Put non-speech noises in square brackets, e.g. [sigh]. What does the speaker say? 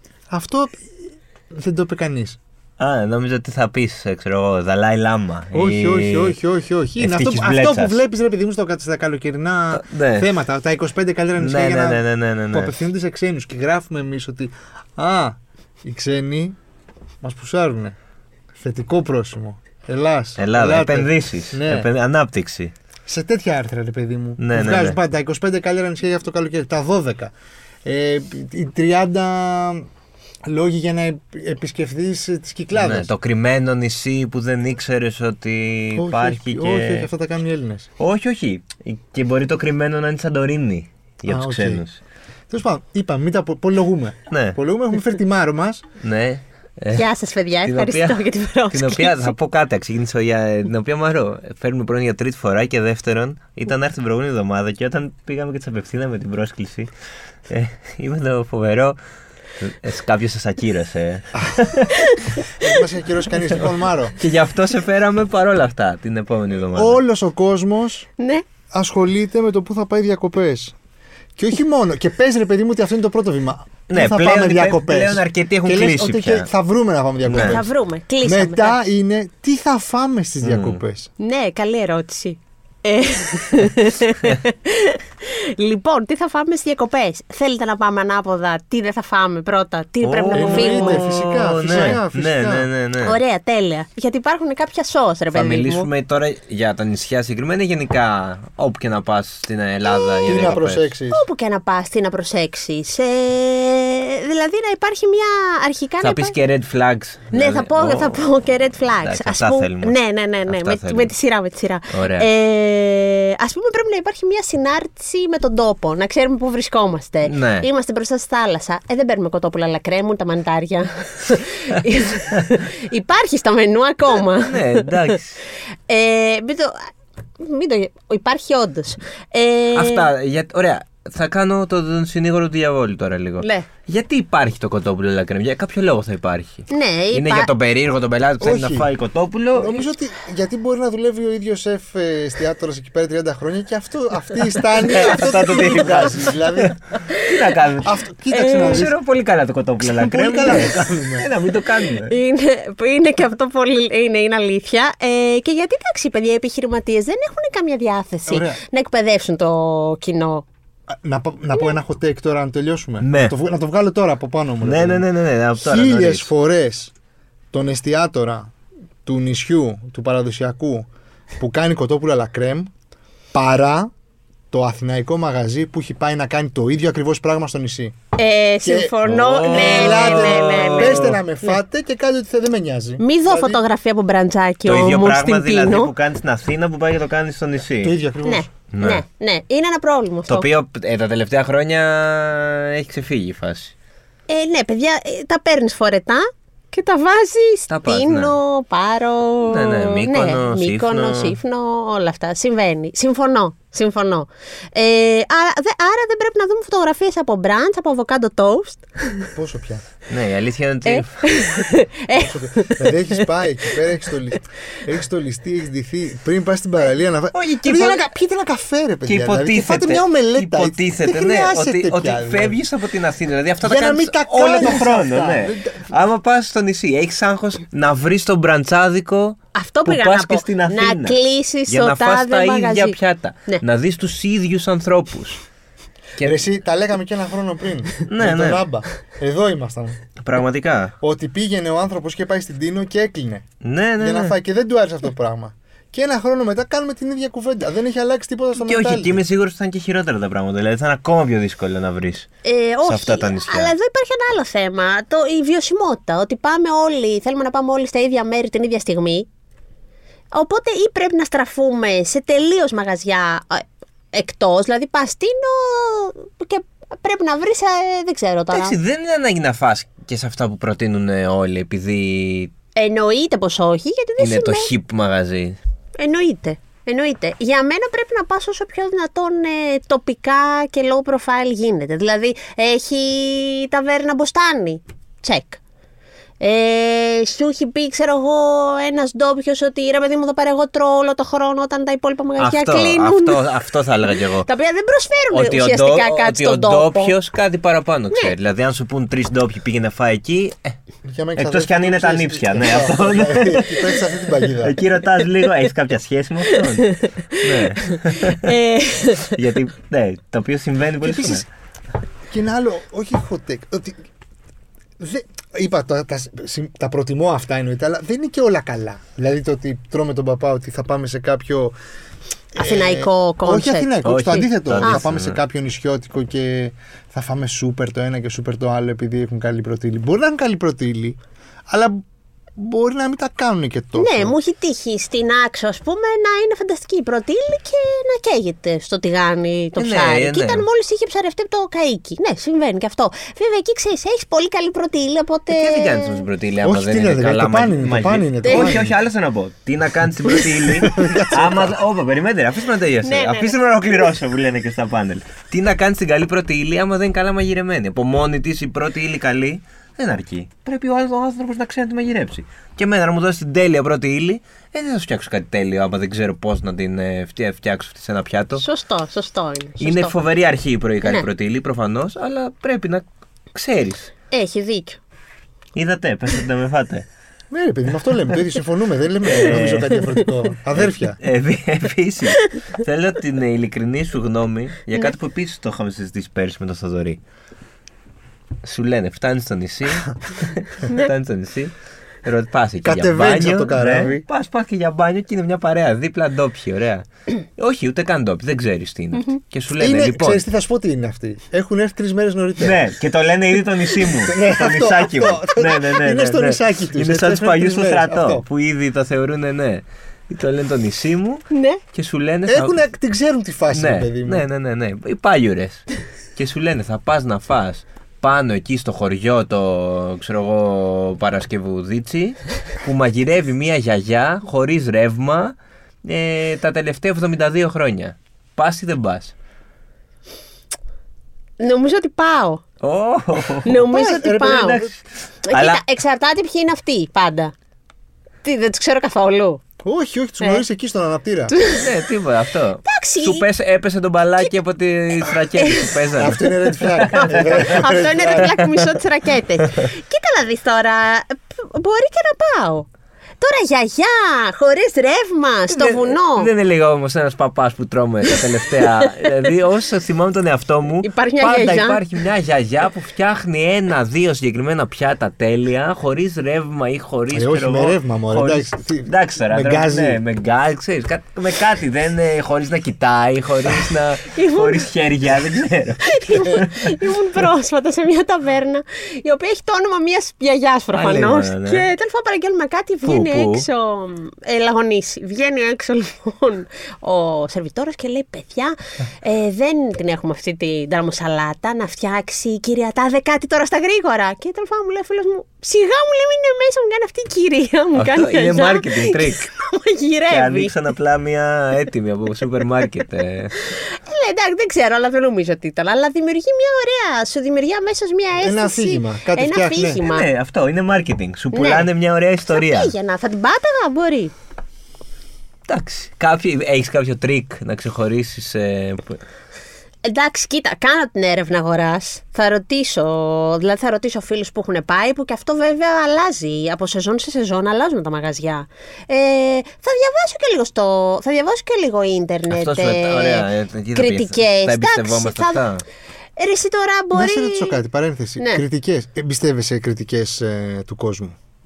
Αυτό δεν το είπε κανεί. Α, νόμιζα ότι θα πει, ξέρω εγώ, Δαλάι Λάμα. Όχι, ή- όχι, όχι, όχι. όχι. Είναι αυτό, Ε, Ευτυχής αυτό που Βλέτσας. βλέπει, ρε παιδί μου, στο, στα καλοκαιρινά Ναι. θέματα. Τα 25 καλύτερα νησιά Ναι, για ναι, να- ναι, ναι, ναι, ναι, ναι. που απευθύνονται σε ξένου. Και γράφουμε εμεί ότι Α, οι ξένοι μα πουσάρουν. Θετικό πρόσημο. Ελλάς, Ελλάδα, ελάτε. επενδύσει. Ναι. Ανάπτυξη. Σε τέτοια άρθρα, ρε παιδί μου. Ναι, που ναι, βγάζουν ναι. πάντα 25 καλύτερα νησιά για αυτό το καλοκαίρι. Τα 12. Ε, οι 30 λόγοι για να επισκεφθεί τι κυκλάδε. Ναι, το κρυμμένο νησί που δεν ήξερε ότι υπάρχει όχι, και. όχι, όχι, αυτά τα κάνουν οι Έλληνε. όχι, όχι. Και μπορεί το κρυμμένο να είναι Σαντορίνη για Α, του οκ. ξένου. Τέλο πάντων, είπα, μην τα πο- πολυλογούμε. Ναι. Πολυλογούμε, έχουμε φέρει τη Μάρο μα. Ναι. Ε, Γεια σα, παιδιά. την Ευχαριστώ οποία- για την πρόσκληση. Την οποία θα πω κάτι, ξεκίνησα για ε, την οποία μαρώ. Φέρνουμε πρώην για τρίτη φορά και δεύτερον, ήταν να έρθει την προηγούμενη εβδομάδα και όταν πήγαμε και τη απευθύναμε την πρόσκληση, ε, είπε το φοβερό. Ε, Κάποιο σα ακύρωσε. ε. Δεν μα έχει ακυρώσει [laughs] κανεί. Λοιπόν, Μάρο. και γι' αυτό σε φέραμε παρόλα αυτά την επόμενη εβδομάδα. Όλο ο κόσμο Ναι. ασχολείται με το πού θα πάει διακοπέ. Και όχι μόνο. Και πες ρε παιδί μου ότι αυτό είναι το πρώτο βήμα. Πού Ναι, θα πλέον- πάμε διακοπέ. πλέον αρκετοί έχουν κλείσει πια. θα βρούμε να πάμε διακοπέ. Ναι. Θα βρούμε. Κλείσαμε. Μετά είναι τι θα φάμε στι διακοπέ. Ναι, καλή ερώτηση. [laughs] Ε, λοιπόν, τι θα φάμε στι διακοπέ. Θέλετε να πάμε ανάποδα, τι δεν θα φάμε πρώτα, τι πρέπει να εννοείται, αποφύγουμε. φυσικά, ε, Ναι, φυσικά, Ναι, φυσικά. ναι, ναι, ναι. Ωραία, τέλεια. Γιατί υπάρχουν κάποια σο, ρε Θα παιδί μου. μιλήσουμε τώρα για τα νησιά συγκεκριμένα ή γενικά όπου και να πας στην Ελλάδα. για Τι να διακοπές. προσέξει. Όπου και να πα, τι να προσέξει. δηλαδή να υπάρχει μια αρχικά. να Θα πει υπάρχει- και red flags. Ναι, θα πω, θα πω και red flags. Δηλαδή, Εντάξει, Ας αυτά πούμε- θέλουμε. Ναι, ναι, ναι, ναι. Αυτά Με, θέλουμε. με τη σειρά, με τη σειρά. Ωραία. Ε, Α πούμε, πρέπει να υπάρχει μια συνάρτηση με τον τόπο, να ξέρουμε πού βρισκόμαστε. Ναι. Είμαστε μπροστά στη θάλασσα. Ε, δεν παίρνουμε κοτόπουλα, αλλά κρέμουν τα [laughs] μαντάρια. υπάρχει στα μενού ακόμα. Ναι, εντάξει. Ε, μην το. Μην το υπάρχει όντω. Ε, Αυτά. Για, ωραία. Θα κάνω το- τον συνήγορο του διαβόλου τώρα λίγο. Ναι. Γιατί υπάρχει το κοτόπουλο λακρέμ, για κάποιο λόγο θα υπάρχει. Ναι, Είναι υπά- για τον περίεργο τον πελάτη που θέλει να Όχι. φάει κοτόπουλο. Νομίζω ότι γιατί μπορεί να δουλεύει ο ίδιο σεφ ε, εστιατόρα εκεί πέρα 30 χρόνια και αυτό, αυτή η στάνη. αυτά Ε, το τι βγάζει. [laughs] Δηλαδή. Τι να κάνουμε. Ε, Αυτό, κοίταξε να δεις. Ξέρω πολύ καλά το κοτόπουλο λακρέμ. Πολύ καλά το κάνουμε. Έλα, μην το κάνουμε. Είναι, είναι και αυτό πολύ. Είναι, είναι αλήθεια. Ε, και γιατί εντάξει, οι παιδιά, οι επιχειρηματίε δεν έχουν καμία διάθεση Ωραία. να εκπαιδεύσουν το κοινό. Α, Να, πω- να πω ένα hot take τώρα να τελειώσουμε. Ναι. Να, το, βγα- να το βγάλω τώρα από πάνω μου. Ναι, ναι, ναι, ναι, ναι, από τώρα, Χίλιε νωρίς. φορέ τον εστιατόρα του νησιού, του παραδοσιακού, που κάνει κοτόπουλα αλλά κρέμ, παρά το αθηναϊκό μαγαζί που έχει πάει να κάνει το ίδιο ακριβώ πράγμα στο νησί. Ε, συμφωνώ. Ω, ναι, ναι, Ελάτε, ναι, ναι, ναι. Πέστε να με φάτε και κάντε ό,τι θέλετε, δεν με νοιάζει. Ναι. Μη δω Δηλαδή, φωτογραφία από μπραντζάκι Το ίδιο όμω στην πράγμα δηλαδή Πίνο. που κάνει στην Αθήνα που πάει και το κάνει στο νησί. Το ίδιο ακριβώ. Ναι, Ναι. ναι. ναι, Είναι ένα πρόβλημα αυτό. Το οποίο ε, τα τελευταία χρόνια έχει ξεφύγει η φάση. Ε, ναι, παιδιά, ε, τα παίρνει φορετά και τα βάζει Τα πας, Τίνο, Πάρο. Ναι, ναι, Μύκονο, Μύκονο, Σύφνο. Σύφνο, όλα αυτά. Συμβαίνει. Συμφωνώ. Συμφωνώ. Ε, άρα, δε- άρα δεν πρέπει να δούμε φωτογραφίε από μπραντ, από αβοκάντο τόστ. [laughs] Πόσο πια. Ναι, η αλήθεια είναι Ε, ότι. δηλαδή έχει πάει εκεί πέρα, έχει στολιστεί, έχεις στολιστεί, έχεις ντυθεί. Πριν πα στην παραλία να φάει. Όχι, και Ρε, υπο- ένα κα- Πιείτε ένα καφέ, ρε Και παιδιά. δηλαδή, υποτίθεται. φάτε μια ομελέτα. έτσι. Υποτίθεται, Δεν ναι, χρειάζεται ότι, πια, ότι δηλαδή. φεύγει από την Αθήνα. Δηλαδή αυτά τα Για να κάνεις μην τα όλο τον κάνεις χρόνο. αυτά. Ναι. Δεν Άμα πα στο νησί, έχει άγχο να βρει τον μπραντσάδικο Αυτό που πήγα πας να και πω. στην Να Αθήνα. κλείσεις για το να φας τάδε τα ίδια μαγαζί. πιάτα. Ναι. Να δει του ίδιου ανθρώπου. Και ρε, εσύ, τα λέγαμε και ένα χρόνο πριν. Ναι, με τον ναι. Άμπα. Εδώ ήμασταν. Πραγματικά. Ότι πήγαινε ο άνθρωπο και πάει στην Τίνο και έκλεινε. Ναι, ναι. για να ναι. φάει και δεν του άρεσε αυτό το πράγμα. Και ένα χρόνο μετά κάνουμε την ίδια κουβέντα. Δεν έχει αλλάξει τίποτα στο Και όχι, μετάλλι. και είμαι σίγουρο ότι θα είναι και χειρότερα τα πράγματα. Δηλαδή θα είναι ακόμα πιο δύσκολο να βρει. Ε, όχι, αυτά τα νησιά. Αλλά εδώ υπάρχει ένα άλλο θέμα. Το, η βιωσιμότητα. Ότι πάμε όλοι, θέλουμε να πάμε όλοι στα ίδια μέρη την ίδια στιγμή. Οπότε ή πρέπει να στραφούμε σε τελείω μαγαζιά ε, εκτός, δηλαδή παστίνο και πρέπει να βρεις, ε, δεν ξέρω τώρα. Εντάξει, δεν είναι ανάγκη να φας και σε αυτά που προτείνουν ε, όλοι, επειδή Εννοείται πως όχι, γιατί δεν είναι το σημαίνει. hip μαγαζί. Εννοείται. Εννοείται. Για μένα πρέπει να πας όσο πιο δυνατόν ε, τοπικά και low profile γίνεται. Δηλαδή, έχει ταβέρνα μποστάνι. Τσεκ. Ε, σου έχει πει, ξέρω εγώ, ένα ντόπιο ότι ρε παιδί μου, θα πάρω εγώ τρόλο το χρόνο όταν τα υπόλοιπα μαγαζιά Αυτό, κλείνουν. αυτό, αυτό θα έλεγα κι εγώ. Τα οποία δεν προσφέρουν ότι ο, ουσιαστικά ντό- ότι κάτι ο στον τόπο. Ναι. ντόπιος κάτι παραπάνω ξέρει. Δηλαδή, αν σου πούν τρει ντόπιοι πήγαινε να φάει εκεί. ε, Για μένα Εκτός κι αν είναι τα ξέρεις, νύψια, [laughs] ναι, τι- αυτό. δηλαδή, Πέφτει σε αυτή την παγίδα. εκεί ρωτά λίγο, έχει κάποια σχέση με [laughs] αυτόν. ναι. Ε, [laughs] Γιατί, ναι, το οποίο συμβαίνει πολύ συχνά. επίσης- Και ένα άλλο, όχι hot take, ότι δεν- είπα, τα, τα, συ- τα προτιμώ αυτά εννοείται, αλλά δεν είναι και όλα καλά. Δηλαδή το ότι τρώμε τον παπά ότι θα πάμε σε κάποιο. Αθηναϊκό ε, Όχι κόνσεπτ. αθηναϊκό, Όχι. το αντίθετο. Το ότι θα αντίθετο, πάμε ναι. σε κάποιο νησιώτικο και θα φάμε σούπερ το ένα και σούπερ το άλλο επειδή έχουν καλή προτήλη. Μπορεί να είναι καλή προτήλη, αλλά μπορεί να μην τα κάνουν και τόσο. Ναι, μου έχει τύχει στην άξο, α πούμε, να είναι φανταστική η πρώτη ύλη και να καίγεται στο τηγάνι το Ε, ναι, ψάρι. ε, Και ναι. ήταν μόλι είχε ψαρευτεί από το καίκι. Ναι, συμβαίνει και αυτό. Βέβαια, εκεί ξέρει, έχει πολύ καλή πρώτη ύλη, οπότε. Ε, Τι δεν κάνει την πρώτη ύλη, άμα Όχι, δεν τι είναι λέτε, καλά το πάνι μαζί- είναι, το μαζί. πάνι είναι, το Όχι, πάνι όχι, είναι. άλλο θέλω να πω. Τι να κάνει [laughs] την πρώτη ύλη, άμα. Όπα, περιμένετε, ρε, αφήστε με να τελειώσω. Ναι, ναι, ναι. Αφήστε με να ολοκληρώσω που λένε και στα πάνελ. Τι να κάνει την καλή πρώτη ύλη, άμα δεν είναι καλά μαγειρεμένη. Από μόνη τη η πρώτη ύλη καλή δεν αρκεί. Πρέπει ο άλλο άνθρωπο να ξέρει να τη μαγειρέψει. Και εμένα να μου δώσει την τέλεια πρώτη ύλη, ε, δεν θα σου φτιάξω κάτι τέλειο άμα δεν ξέρω πώ να την ε, φτια- φτιάξω αυτή σε ένα πιάτο. Σωστό, σωστό είναι. Σωστό. Είναι φοβερή αρχή η πρωί καλή Ναι. πρώτη ύλη, προφανώ, αλλά πρέπει να ξέρει. Έχει δίκιο. Είδατε, πέστε να με φάτε. Ναι, ρε παιδί, με αυτό λέμε. Το ίδιο συμφωνούμε. Δεν λέμε Ε. νομίζω κάτι διαφορετικό. [laughs] Αδέρφια. Επίση, ε, θέλω την ε, ειλικρινή σου γνώμη για κάτι που επίση το είχαμε συζητήσει πέρσι με τον Θοδωρή. Σου λένε, φτάνει στο νησί. φτάνει στο νησί. Ρωτά εκεί για Κατεβαίνεις μπάνιο. από το καράβι. Πα πα και για μπάνιο και είναι μια παρέα δίπλα ντόπιοι, ωραία. Όχι, ούτε καν ντόπιοι, δεν ξέρει τι είναι. αυτή. και σου λένε, Είναι, λοιπόν. ξέρεις τι θα σου πω τι είναι αυτοί. Έχουν έρθει τρει μέρε νωρίτερα. Ναι, και το λένε ήδη το νησί μου. [laughs] Ναι, το αυτό, νησάκι μου. αυτό. Ναι, ναι, ναι, Είναι ναι, στο ναι. νησάκι τους, έτσι, Είναι σαν του έχουν παλιού τρεις στο μέρες, αυτό. στρατό που ήδη το θεωρούν, ναι. Το λένε το νησί μου Ναι. και σου λένε. θα- Έχουν, την ξέρουν τη φάση, ναι, ρε παιδί μου. ναι, ναι, ναι, ναι. Οι πάγιουρε. [laughs] και σου λένε θα πα να φά πάνω εκεί στο χωριό το ξέρω εγώ Παρασκευουδίτσι που μαγειρεύει μια γιαγιά χωρί ρεύμα ε, τα τελευταία 72 χρόνια. Πα ή δεν πα. Νομίζω ότι πάω. Νομίζω Πας, ότι ρε παιδί, πάω. εντάξει. Αλλά- Κοίτα, εξαρτάται ποιοι είναι αυτοί πάντα. Τι, δεν του ξέρω καθόλου. Όχι, όχι, του Ε. γνωρίζει εκεί στον αναπτήρα. ναι, τίποτα αυτό. Εντάξει. Σου πέσε- έπεσε τον μπαλάκι από τη στρακέτη [laughs] που παίζανε. Αυτό είναι red flag. [laughs] [laughs] Αυτό είναι ρε φλακ μισό τι ρακέτε. Κοίτα να δει τώρα. π- Μπορεί και να πάω. Τώρα γιαγιά, χωρί ρεύμα, στο Δεν- βουνό. Δεν είναι λίγο όμω ένα παπά που τρώμε τα [laughs] τελευταία. δηλαδή, όσο θυμάμαι τον εαυτό μου, Υπάρχει μια πάντα γιαγιά. υπάρχει μια γιαγιά που φτιάχνει ένα-δύο συγκεκριμένα πιάτα τέλεια, χωρί ρεύμα ή χωρί. Ε, όχι, με ρεύμα, μωρέ, εντάξει, τι- εντάξει τώρα, με τώρα, γκάζι. ναι, με γκάζι, ξέρεις, κά- με κάτι. Δεν, χωρί να κοιτάει, χωρί [laughs] να. Ήμουν- χωρί χέρια, δεν [laughs] ξέρω. ήμουν, ήμουν πρόσφατα σε μια ταβέρνα η οποία έχει το όνομα μια γιαγιά προφανώ. Α, λέει, ναι, ναι. Και τέλο πάντων παραγγέλνουμε κάτι, πού? βγαίνει έξω. Ε, λαγωνίσει. Βγαίνει έξω λοιπόν ο σερβιτόρο και λέει: Παιδιά, ε, δεν την έχουμε αυτή την τραμοσαλάτα να φτιάξει η κυρία Τάδε κάτι τώρα στα γρήγορα. Και τέλο πάντων μου λέει ο φίλο μου: Σιγά μου λέει, μην είναι μέσα, μου κάνει αυτή η κυρία. Μου Αυτό κάνει είναι γιαγιά marketing [laughs] trick. και θα και Μαγειρεύει. ανοίξαν απλά μια έτοιμη από σούπερ μάρκετ. ε. Ε, λέει, εντάξει, δεν ξέρω, αλλά δεν νομίζω ότι ήταν. Αλλά δημιουργεί μια ωραία. Σου δημιουργεί αμέσω μια αίσθηση. Ένα αφήγημα, κάτι Ένα φτιάχνει, ναι. αφήγημα. ναι, αυτό είναι marketing. Σου Ναι. πουλάνε μια ωραία ιστορία. Θα πήγαινα, θα την πάταγα, μπορεί. Εντάξει. Κάποιοι, έχεις κάποιο τρίκ να ξεχωρίσεις... Ε, που- Εντάξει, κοίτα, κάνω την έρευνα αγορά. Θα ρωτήσω, δηλαδή θα ρωτήσω φίλου που έχουν πάει, που και αυτό βέβαια αλλάζει. Από σεζόν σε σεζόν αλλάζουν τα μαγαζιά. Ε, θα διαβάσω και λίγο στο. Θα διαβάσω και λίγο ίντερνετ. Αυτό σου λέει, ε, ωραία, ε, εκεί θα πει, κριτικές. θα- θα Εντάξει, εμπιστευόμαστε αυτά. Ρε, εσύ τώρα μπορεί. Να σε ρωτήσω κάτι, παρένθεση. Ναι. Κριτικέ. Εμπιστεύεσαι κριτικέ του κόσμου.